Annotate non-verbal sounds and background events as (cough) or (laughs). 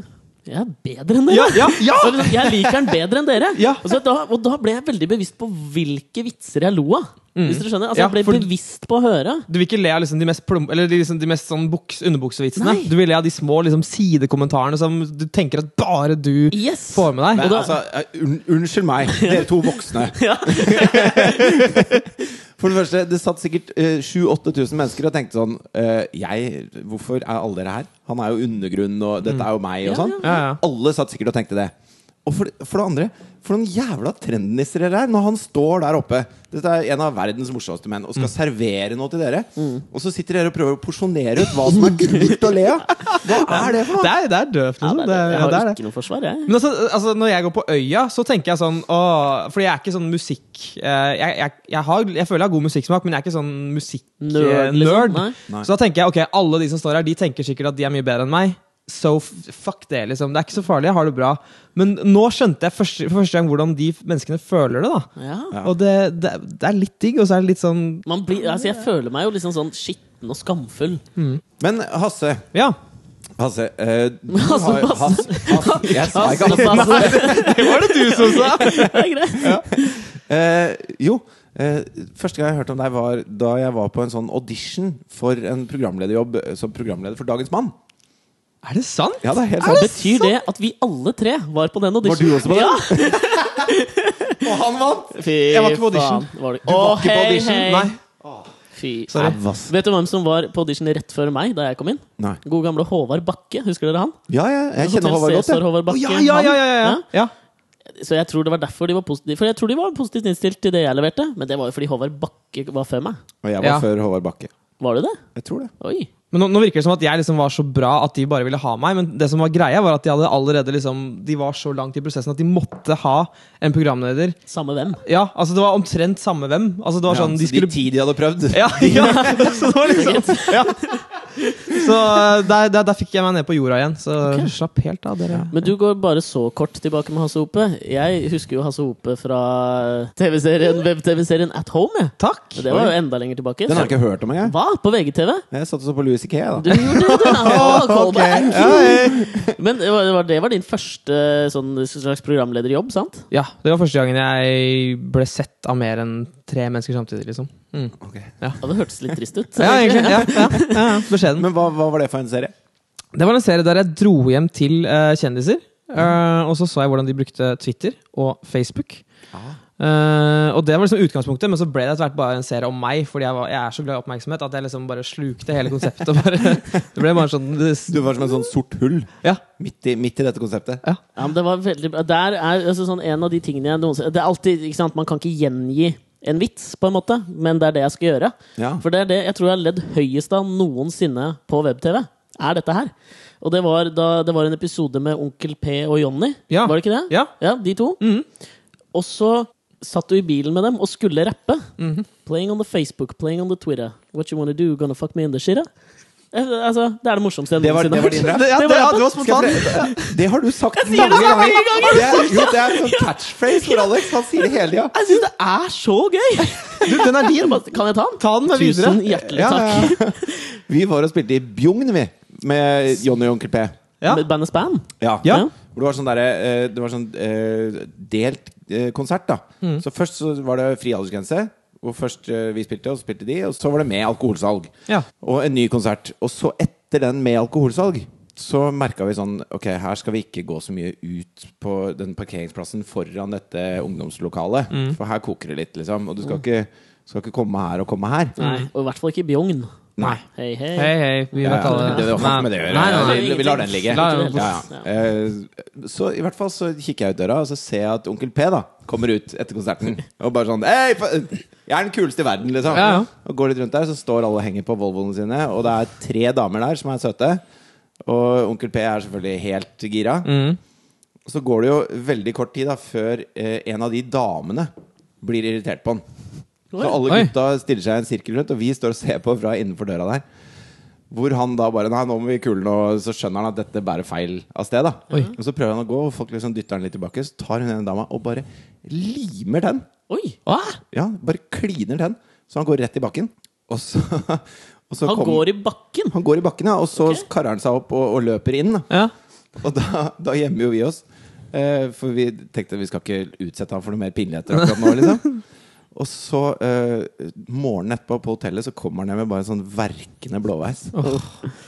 Jeg er bedre enn dere! Ja, ja, ja! (laughs) Så liksom, jeg liker den bedre enn dere. (laughs) Ja. Og, så da, og da ble jeg veldig bevisst på hvilke vitser jeg lo av. Hvis dere skjønner? Altså, Mm. Ja, jeg ble for- bevisst på å høre. Du vil ikke le av liksom de mest, plom, eller de, liksom de mest sånn buks, underbuksevitsene. Nei. Du vil le av de små liksom, sidekommentarene som du tenker at bare du Yes! (laughs) får med deg. Men, Og da- altså, eh, unn- unnskyld meg, dere to voksne. For det første, det satt sikkert eh, 7000-8000 mennesker og tenkte sånn eh, Jeg, hvorfor er alle dere her? Han er jo undergrunn, og dette er jo Mm. meg, og Ja, sånn. ja, ja. Ja, ja. Alle satt sikkert og tenkte det. Og for, for det andre, for noen jævla trendnisser dere er når han står der oppe. Dette er en av verdens morsomste menn og skal servere noe til dere. Og så sitter dere og prøver å porsjonere ut hva som er kult å le av! Hva er det for noe? Det er, det er døvt, Ja, liksom. det er, det, er- jeg ja, har det er det. ikke noe forsvar, jeg. Men altså, altså, når jeg går på øya, så tenker jeg sånn åh, Fordi jeg er ikke sånn musikk eh, jeg, jeg, jeg, har, jeg føler jeg har god musikksmak, men jeg er ikke sånn Nerd, musikk-nerd. liksom. Nei. Nei. Så da tenker jeg ok, alle de som står her, de tenker sikkert at de er mye bedre enn meg. So f- fuck det, liksom. Det er ikke så farlig, jeg har det bra. Men nå skjønte jeg første, for første gang hvordan de menneskene føler det, da. Ja. Ja. Og det, det, det er litt digg, og så er det litt sånn Man blir, altså, jeg føler meg jo liksom sånn skitten og (laughs) skamfull. Men Hasse, Ja. Hasse, eh, du Hasse, har jo- Hasse. Hasse, jeg sa ikke (laughs) Hasse. Nei, Det var det du som sa! det er greit. Eh, jo, eh, første gang jeg hørte om deg var da jeg var på en sånn audition for en programlederjobb eh, som programleder for Dagens Mann. (laughs) Er det sant? Ja, det er helt Så sant. betyr det at vi alle tre var på den auditionen? Var du også på den? Ja! Og han vant! Fy Jeg var ikke på audition. faen, Var du Du var Å, ikke på hei, audition. hei. Nei. Fy. Sorry. Nei. Vet du hvem som var på audition rett før meg, da jeg kom inn? Nei. God gamle Håvard Bakke. Husker dere han? Altså, Ja, ja, Hotel jeg kjenner Håvard godt. Cæsar, Jeg. Håvard Bakke, Ja, ja, ja, ja, ja. han. ja. Ja, Så jeg tror det var derfor de var positive. For jeg tror de var positivt innstilt til det jeg leverte. Men det var jo fordi Håvard Bakke var før meg. Og jeg var Ja. før Håvard Bakke. Var det det? Jeg tror det. Oi. Men nå, nå virker det som at jeg liksom var så bra at de bare ville ha meg. Men det som var greia var at de hadde allerede liksom De var så langt i prosessen at de måtte ha en programleder. Samme hvem. Ja, altså Det var omtrent samme hvem. Altså det var sånn, de så de skulle ti de hadde prøvd. (laughs) ja, (laughs) ja, så det var liksom ja. Så eh, der, der, der fikk jeg meg ned på jorda igjen. Så Ok. slapp helt av, dere. Men du går bare så kort tilbake med Hasse Hope. Jeg husker jo Hasse Hope fra TV-serien web-TV-serien At Home. jeg. Takk! Det var jo enda lenger tilbake. Den har jeg ikke hørt om engang. Hva? På VGTV? Jeg satt og så på Louis C.K. jeg, Du da. gjorde (laughs) det! Å, callback! Ja, jeg- Men det var, det var din første sånn, slags programlederjobb, sant? Ja, Det var første gangen jeg ble sett av mer enn tre mennesker samtidig. liksom mm. Ja, det hørtes litt trist ut. Ja, egentlig. Ja, ja, ja, ja. Beskjeden. Men hva, hva var det for en serie? Det var en serie der jeg dro hjem til eh, kjendiser. eh, og så så jeg hvordan de brukte Twitter og Facebook. Ah. Eh, og det var liksom utgangspunktet, men så ble det etter hvert bare en serie om meg. Fordi jeg, var, jeg er så glad i oppmerksomhet at jeg liksom bare slukte hele konseptet. og Bare, (laughs) det ble bare sånn Du var som et sånt sort hull Ja. midt i, midt i dette konseptet. Ja, men det var veldig bra. Der er altså, sånn, en av de tingene jeg noensinne Det er alltid, ikke sant, Man kan ikke gjengi en vits, på en måte, men det er det jeg skal gjøre. Ja. For det er det jeg tror jeg har ledd høyest av noensinne på web-TV. Er dette her. Og det var, da, det var en episode med Onkel P og Jonny. Ja. Var det ikke det? Ja. De to. Mhm. Og så satt du i bilen med dem og skulle rappe. Mhm. Playing on the Facebook, playing on the Twitter. What you wanna do, gonna fuck me in the shit? Altså, det er det morsomste jeg Det var- noensinne det var din rap? Det, ja, Det det, var ja, rappen. du var spontan. Det har du sagt mange ganger! Det er, jo, det er en sånn catchphrase for Alex. Han sier det hele tida. Jeg syns det er så gøy! Du, den er din! Kan jeg ta den? Ta den med videre. Tusen hjertelig Ja, takk. ja, ja. Vi var og spilte i Bjugn, vi. Med Jonny og Onkel P. Ja. Med bandet Span? Ja. Ja. Hvor det var sånn, derre, eh, det var sånn eh, delt eh, konsert, da. Så først så var det fri aldersgrense. Hvor først eh, vi spilte, og så spilte de. Og så var det med alkoholsalg. Ja. Og en ny konsert. Og så etter den med alkoholsalg så merka vi sånn Ok, her skal vi ikke gå så mye ut på den parkeringsplassen foran dette ungdomslokalet. For her koker det litt, liksom. Og du skal, ikke, skal ikke komme her og komme her. Nei, og i hvert fall ikke Bjugn. Nei. Hei, hei. Hei, hei. Vi Ja, vet alle det, det har ikke med det å gjøre. Nei, nei, nei. Vi, vi lar den ligge. La den ligge. ja, ja. Eh, Så i hvert fall så kikker jeg ut døra, og så ser jeg at onkel P da kommer ut etter konserten. Og bare sånn Hei, fa- jeg er den kuleste i verden, liksom. Ja, ja. Og går litt rundt der, så står alle og henger på Volvoene sine, og det er tre damer der som er søte. Og onkel P er selvfølgelig helt gira. Mm. Og Så går det jo veldig kort tid da før eh, en av de damene blir irritert på han. Så alle Oi. gutta stiller seg i en sirkel rundt, og vi står og ser på fra innenfor døra der. Hvor han da bare Nei, nå må vi kule den, og så skjønner han at dette bærer feil av sted. da Og så prøver han å gå, og folk liksom dytter han litt tilbake. Så tar hun ene dama og bare limer den. Oi! Hva? Ja, bare kliner den. Så han går rett i bakken. Og så, (laughs) og så Han kom- går i bakken! han går i bakken, ja. Og så Ok. karrer han seg opp og, og løper inn. da Ja. og da, da gjemmer jo vi oss. Eh, for vi tenkte vi skal ikke utsette ham for noe mer pinligheter akkurat nå. (laughs) liksom Og så eh, morgenen etterpå på hotellet Så kommer han hjem med bare en sånn verkende blåveis.